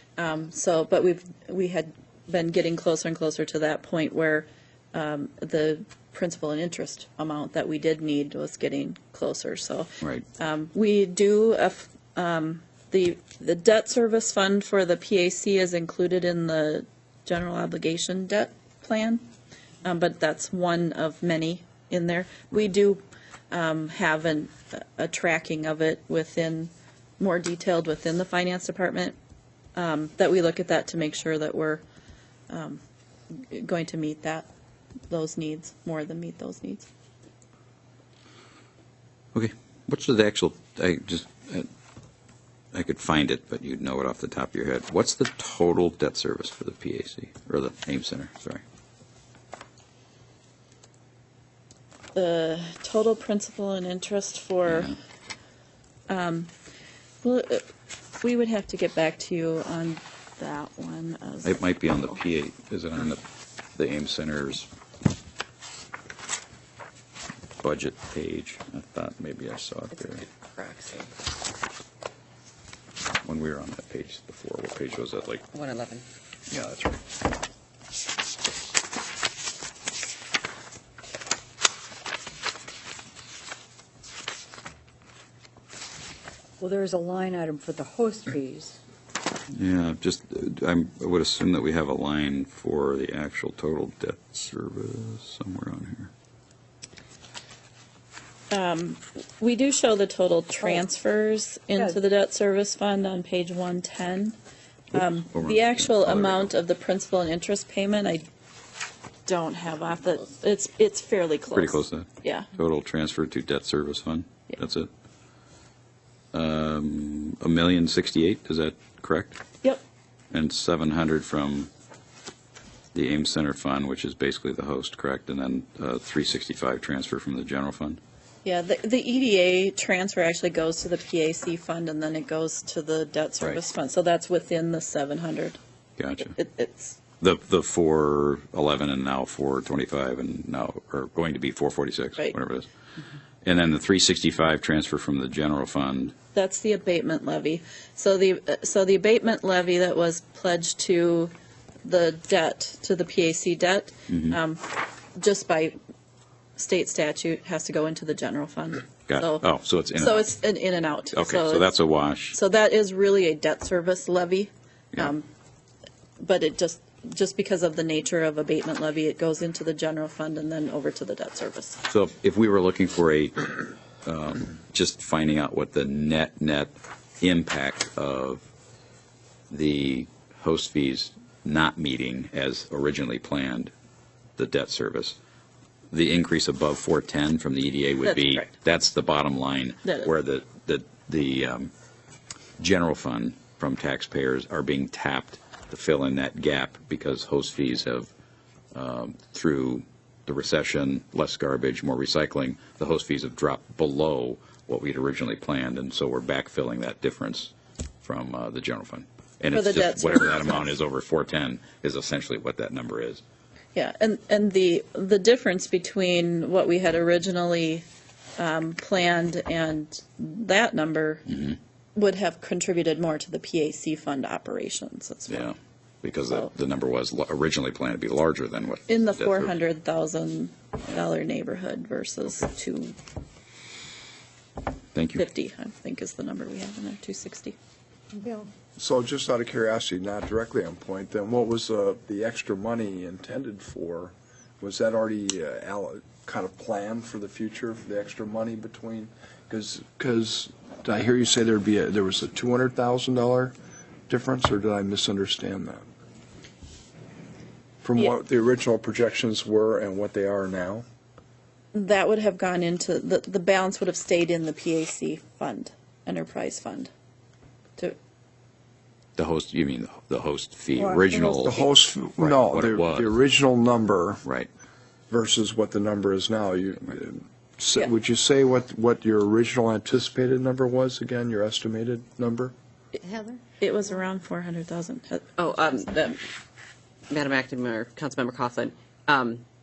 Um, So, but we've, we had been getting closer and closer to that point where um, the principal and interest amount that we did need was getting closer, so. Right. Um, We do, a f- um, the, the debt service fund for the PAC is included in the general obligation debt plan, um, but that's one of many in there. We do um, have an, a- a tracking of it within, more detailed within the finance department, um, that we look at that to make sure that we're um, g- going to meet that, those needs, more than meet those needs. Okay, what's the actual, I just, I- I could find it, but you'd know it off the top of your head. What's the total debt service for the PAC, or the Ames Center, sorry? the total principal and interest for, um, Yeah. well, uh, we would have to get back to you on that one. as- It might be on the PA, is it on the, the Ames Center's budget page? I thought maybe I saw it there Proxy, when we were on that page before. What page was that, like, 111. yeah, that's right. Well, there's a line item for the host fees. Yeah, just, uh, I'm, I would assume that we have a line for the actual total debt service somewhere on here. We do show the total transfers into Good. the debt service fund on page 110. Oops, over on- Um, The yeah, oh, actual there we go. amount of the principal and interest payment, I don't have off the, it's, it's fairly close. Pretty close to that. Yeah. Total transfer to debt service fund? Yeah. That's it? Um, A million sixty-eight, is that correct? Yep, And seven hundred from the Ames Center Fund, which is basically the host, correct? And then uh, three sixty-five transfer from the general fund? yeah, the, the EDA transfer actually goes to the PAC fund and then it goes to the debt service fund. So that's within the 700. Gotcha. It, it's, The, the four eleven and now four twenty-five and now, or going to be four forty-six, Right. whatever it is. And then the three sixty-five transfer from the general fund, That's the abatement levy. So the, so the abatement levy that was pledged to the debt, to the PAC debt, Mm-hmm. um, just by state statute, has to go into the general fund. got, So- oh, so it's in. and So out. it's an in and out. Okay, so that's a wash. So that is really a debt service levy, Yeah. um, but it just, just because of the nature of abatement levy, it goes into the general fund and then over to the debt service. So if- if we were looking for a, um, just finding out what the net, net impact of the host fees not meeting as originally planned, the debt service, the increase above 410 from the EDA would That's be, correct. that's the bottom line, That is. where the, the, the um, general fund from taxpayers are being tapped to fill in that gap because host fees have um, through the recession, less garbage, more recycling, the host fees have dropped below what we'd originally planned, and so we're backfilling that difference from uh, the general fund. And For it's the just debt whatever that service. amount is over 410 is essentially what that number is. Yeah, and, and the, the difference between what we had originally um, planned and that number would have contributed more to the PAC fund operations as well. Because the, So- the number was lo- originally planned to be larger than what. In the debt service- four hundred thousand dollar neighborhood versus two Thank you. fifty, I think is the number we have in there, two sixty. Bill, So just out of curiosity, not directly on point, then what was uh, the extra money intended for? Was that already uh, allo- kind of planned for the future, for the extra money between? Because, did I hear you say there'd be, a- there was a $200,000 difference, or did I misunderstand that? From Yeah. what the original projections were and what they are now? That would have gone into, the, the balance would have stayed in the PAC fund, enterprise fund. To, The host, you mean the- the host fee, Well, I think it was original, The host, Right, no, what it the was. the original number right? versus what the number is now. You, uh, s- Yeah. would you say what, what your original anticipated number was again, your estimated number? Heather? it was around four hundred thousand. Oh, um, the- Madam Acting Mayor, Councilmember Coughlin, um,